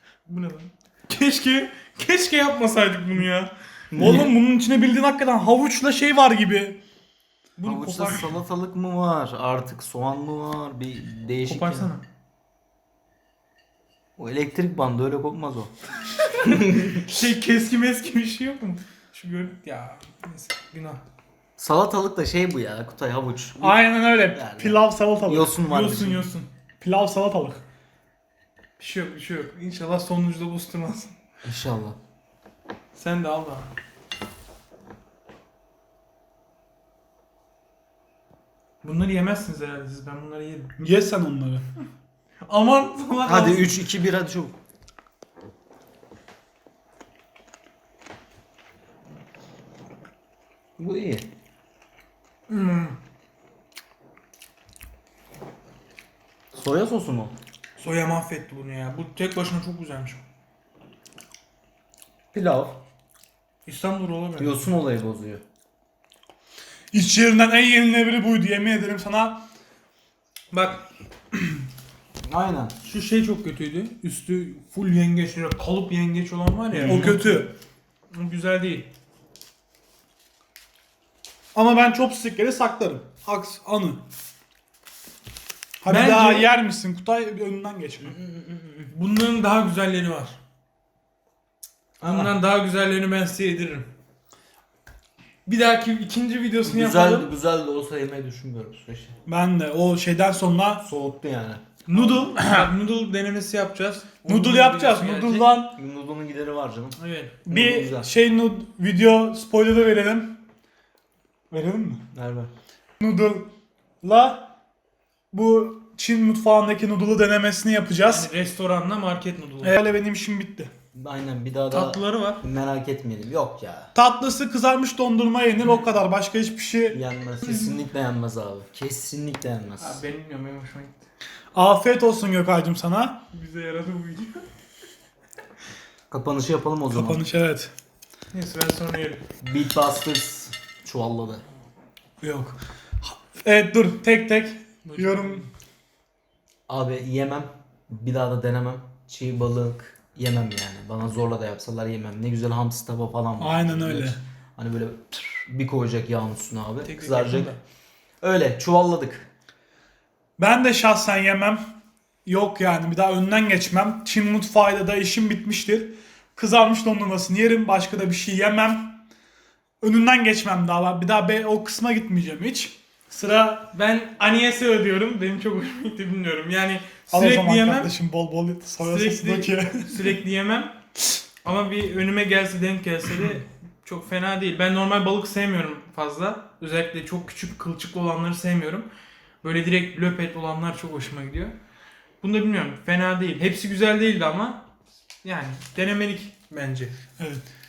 Bu ne lan? Keşke, keşke yapmasaydık bunu ya. Oğlum bunun içine bildiğin hakikaten havuçla şey var gibi. Bunu Havuçta kopar. salatalık mı var? Artık soğan mı var? Bir değişik. Koparsana. ya. O elektrik bandı öyle kopmaz o. Şey keski meski bir şey yok mu? Şu gör ya. Neyse günah. Salatalık da şey bu ya Kutay havuç. Aynen öyle. Yani. Pilav salatalık. Yosun var. Yosun bizim. yosun. Pilav salatalık. Bir şey yok bir şey yok. İnşallah sonuçta bozturmaz. İnşallah. Sen de al da. Bunları yemezsiniz herhalde siz. Ben bunları yerim. Ye sen onları. Aman Allah Hadi Allah. 3 2 1 hadi çabuk. Bu iyi. Hmm. Soya sosu mu? Soya mahvetti bunu ya. Bu tek başına çok güzelmiş. Pilav. İstanbul olamıyor. Yosun olayı bozuyor. İç yerinden en yenilebilir buydu yemin ederim sana. Bak Aynen. şu şey çok kötüydü. Üstü full yengeç, kalıp yengeç olan var ya. O kötü. O güzel değil. Ama ben chopstickleri saklarım. Aks anı. Hadi Bence- daha yer misin? Kutay önünden geçme. Bunların daha güzelleri var. Bundan daha güzellerini ben size yediririm. Bir dahaki ikinci videosunu Güzel yapalım. güzel de olsa yemeyi düşünmüyorum süreçte. Ben de o şeyden sonra Soğuttu yani. Noodle, noodle denemesi yapacağız. Noodle yapacağız. videosu gelecek. Noodle'dan Noodle'ın gideri var canım. Evet. Noodle bir güzel. şey nood video spoiler'ı verelim. Verelim mi? Ver. Noodle'la bu Çin mutfağındaki noodle'ı denemesini yapacağız. Yani restoranla market noodle. Öyle benim işim bitti. Aynen bir daha da Tatlıları var. merak etmeyelim. Yok ya. Tatlısı kızarmış dondurma yenir o kadar. Başka hiçbir şey. Yenmez. Kesinlikle yenmez abi. Kesinlikle yenmez. Abi benim bilmiyorum benim hoşuma gitti. Afiyet olsun Gökay'cım sana. Bize yaradı bu video. Kapanışı yapalım o zaman. Kapanış evet. Neyse ben sonra yerim. Beatbusters çuvalladı. Yok. Evet dur tek tek yorum. Abi yemem. Bir daha da denemem. Çiğ balık yemem yani. Bana zorla da yapsalar yemem. Ne güzel hamsi tava falan var. Aynen öyle. Hani böyle bir koyacak yağın üstüne abi. Tek kızaracak. Öyle çuvalladık. Ben de şahsen yemem. Yok yani bir daha önden geçmem. Çin mutfağıyla da işim bitmiştir. Kızarmış dondurmasını yerim. Başka da bir şey yemem. Önünden geçmem daha. Bir daha be, o kısma gitmeyeceğim hiç. Sıra Ben Agnese ödüyorum. Benim çok hoşuma gitti bilmiyorum. Yani al o zaman sürekli yemem. kardeşim bol bol soya Sürekli, sürekli yemem. Ama bir önüme gelse denk gelse de çok fena değil. Ben normal balık sevmiyorum fazla. Özellikle çok küçük kılçıklı olanları sevmiyorum. Böyle direkt löpet olanlar çok hoşuma gidiyor. Bunu da bilmiyorum. Fena değil. Hepsi güzel değildi ama yani denemelik bence. Evet.